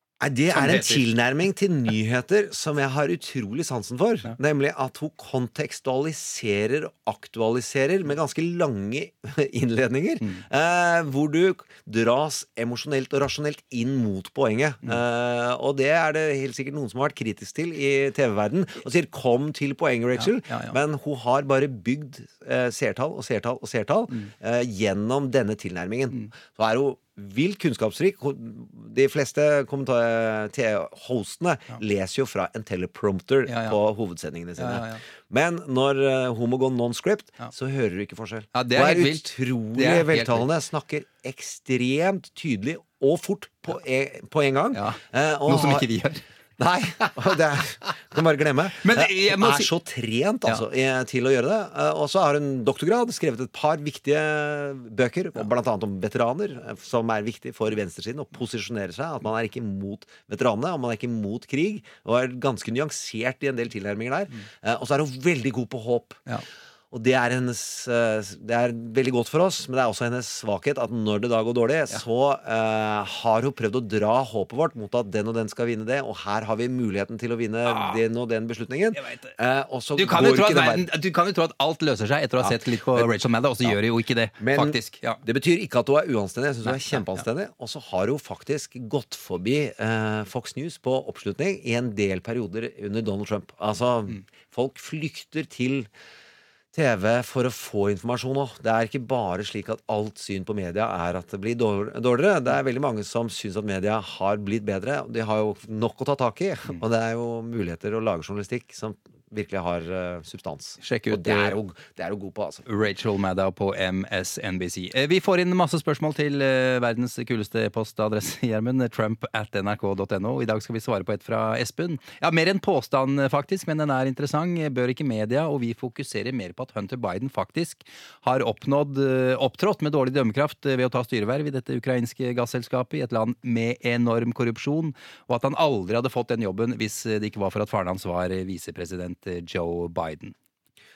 Nei, Det er en tilnærming til nyheter som jeg har utrolig sansen for. Nemlig at hun kontekstualiserer og aktualiserer med ganske lange innledninger. Mm. Eh, hvor du dras emosjonelt og rasjonelt inn mot poenget. Mm. Eh, og det er det helt sikkert noen som har vært kritisk til i TV-verden. Og sier 'kom til poenget, Rachel'. Ja, ja, ja. Men hun har bare bygd eh, seertall og seertall og seertall Mm. eh, gjennom denne tilnærmingen. Så er hun vilt kunnskapsrik. De fleste hostene leser jo fra en teleprompter Ja, ja. på hovedsendingene sine. Ja, ja, ja. Men når eh, hun må gå non-script, så hører du ikke forskjell. Ja, det er helt er vilt. utrolig er veltalende, snakker ekstremt tydelig og fort på, e på en gang. Eh, og Noe som ikke vi gjør. Nei, det er, kan bare glemme. Men Eh, jeg Hun er si- så trent altså, ja. til å gjøre det. Eh, Og så har hun doktorgrad, skrevet et par viktige bøker, ja. blant annet om veteraner, eh, som er viktig for venstresiden å posisjonere seg. At man er ikke imot veteranene, og man er ikke imot krig. Og er ganske nyansert i en del tilnærminger der. Mm. Og så er hun veldig god på håp. Og det er, hennes, eh, det er veldig godt for oss, men det er også hennes svakhet at når det da går dårlig, så uh, har hun prøvd å dra håpet vårt mot at den og den skal vinne det, og her har vi muligheten til å vinne den og den beslutningen. Uh, Du kan, jo tro ikke at den verden, du kan jo tro at alt løser seg etter å ha Ja. sett litt på Men- Rachel Maddow, og så Ja. gjør hun jo ikke det. Men faktisk. Ja. det betyr ikke at hun er uanstendig. Jeg syns hun er kjempeanstendig. Og så har hun faktisk gått forbi uh, Fox News på oppslutning i en del perioder under Donald Trump. Altså, Mm. folk flykter til TV for å få informasjon òg. Det er ikke bare slik at alt syn på media er at det blir dårligere. Det er veldig mange som syns at media har blitt bedre. De har jo nok å ta tak i. Mm. Og det er jo muligheter å lage journalistikk som virkelig har uh, substans. Sjekk ut, og det er, eh, hun, det er hun god på, altså. Rachel Maddow på MSNBC. Eh, Vi får inn masse spørsmål til eh, verdens kuleste postadresse, Gjermund. Trump at nrk.no. I dag skal vi svare på et fra Espen. Ja, Mer enn påstand, eh, faktisk, men den er interessant. Bør ikke media og vi fokusere mer på at Hunter Biden faktisk har oppnådd, eh, opptrådt med dårlig dømmekraft eh, ved å ta styreverv i dette ukrainske gasselskapet i et land med enorm korrupsjon, og at han aldri hadde fått den jobben hvis eh, det ikke var for at faren hans var eh, visepresident eh, Joe Biden.